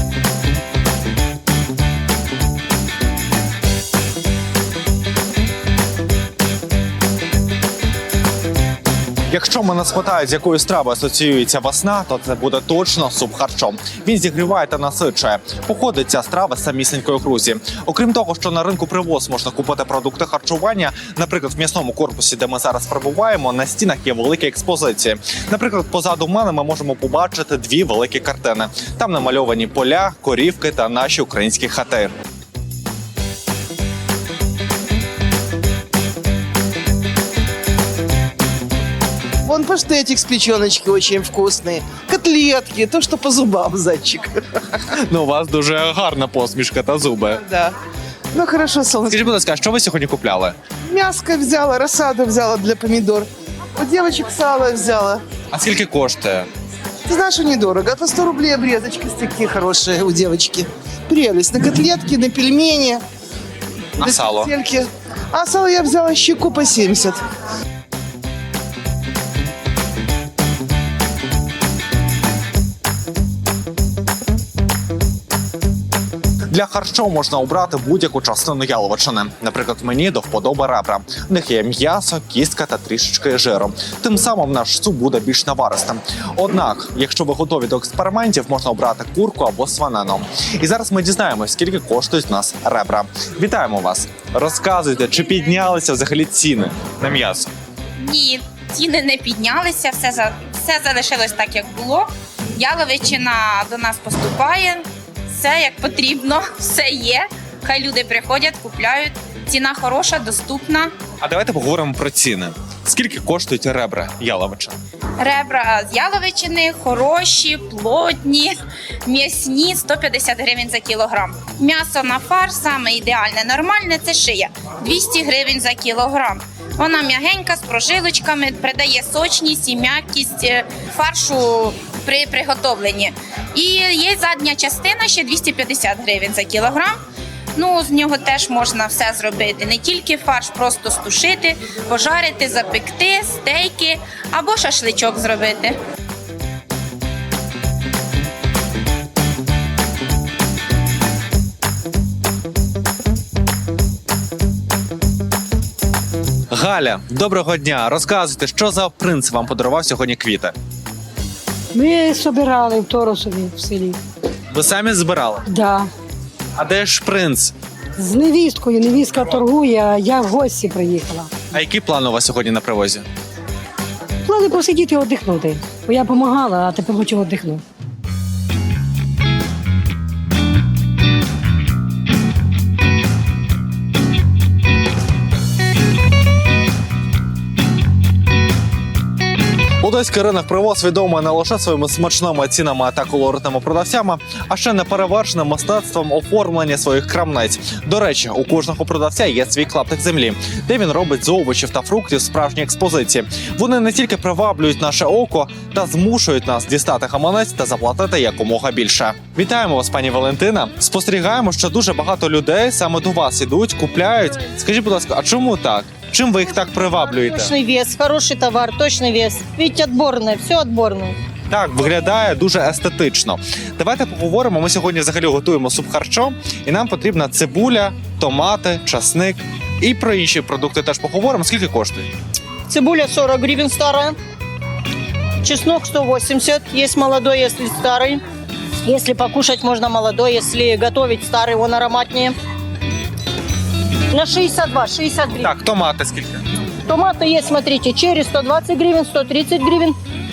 Якщо мене спитають, з якою стравою асоціюється весна, то це буде точно суп харчом. Він зігріває та насичує. Походить ця страва з самісінької Грузії. Окрім того, що на ринку привоз можна купити продукти харчування. Наприклад, в м'ясному корпусі, де ми зараз перебуваємо, на стінах є великі експозиції. Наприклад, позаду мене ми можемо побачити дві великі картини. Там намальовані поля, корівки та наші українські хати. паштетик с печеночки очень вкусний, котлетки, то, что по зубам зайчик. Ну, у вас дуже гарна посмішка та зуби. Да. Ну хорошо, солнце. Скажіть, будь ласка, а що ви сьогодні купляли? М'яско взяла, рассаду взяла для помидор, У девочек сало взяла. А скільки коштує? Ты знаешь, что недорого. По 100 рублей обрезочки такие хорошие у девочки. Прелесть. На котлетки, на пельмени. На сало? Петельки. А сало я взяла щеку по 70. Для харчо можна обрати будь-яку частину яловичини. Наприклад, мені до вподоби ребра. В них є м'ясо, кістка та трішечки жиру. Тим самим наш суп буде більш наваристим. Однак, якщо ви готові до експериментів, можна обрати курку або свинину. І зараз ми дізнаємось, скільки коштують в нас ребра. Вітаємо вас! Розказуйте, чи піднялися взагалі ціни на м'ясо? Ні, ціни не піднялися, все, за, все залишилось так, як було. Яловичина до нас поступає, все як потрібно, все є. Хай люди приходять, купляють. Ціна хороша, доступна. А давайте поговоримо про ціни. Скільки коштують ребра яловичини? Ребра з яловичини хороші, плотні, м'ясні 150 гривень за кілограм. М'ясо на фарш саме ідеальне, нормальне це шия 200 гривень за кілограм. Вона м'ягенька з прожилочками, придає сочність і м'якість е, фаршу при приготовленні. І є задня частина ще 250 гривень за кілограм. Ну, з нього теж можна все зробити. Не тільки фарш, просто стушити, пожарити, запекти, стейки або шашличок зробити. Галя, доброго дня. Розказуйте, що за принц вам подарував сьогодні квіти? Ми збирали в Торосові в селі. Ви самі збирали? Да. А де ж принц? З невісткою. Невістка торгує, а я в гості приїхала. А які плани у вас сьогодні на привозі? Плани посидіти і віддихнути. Бо я допомагала, а тепер хочу віддихнути. Одеський ринок привоз відомий не лише своїми смачними цінами та колоритними продавцями, а ще неперевершеним мистецтвом оформлення своїх крамниць. До речі, у кожного продавця є свій клаптик землі, де він робить з овочів та фруктів справжні експозиції. Вони не тільки приваблюють наше око та змушують нас дістати гаманець та заплатити якомога більше. Вітаємо вас, пані Валентина. Спостерігаємо, що дуже багато людей саме до вас ідуть, купляють. Скажіть, будь ласка, а чому так? Чим ви їх так приваблюєте? Точний вес, хороший товар, точний вес. Ведь отборне, все отборне. Так, виглядає дуже естетично. Давайте поговоримо. Ми сьогодні взагалі готуємо суп-харчом і нам потрібна цибуля, томати, часник і про інші продукти теж поговоримо. Скільки коштує? Цибуля 40 гривень стара, Чеснок 180. є молодой, если старий. Якщо покушати, можна молодой, якщо готовить старий, он ароматнее. На 62, 63. Так, томаты скільки? Томаты есть, смотрите, черри 120 гривен, 130 гривен.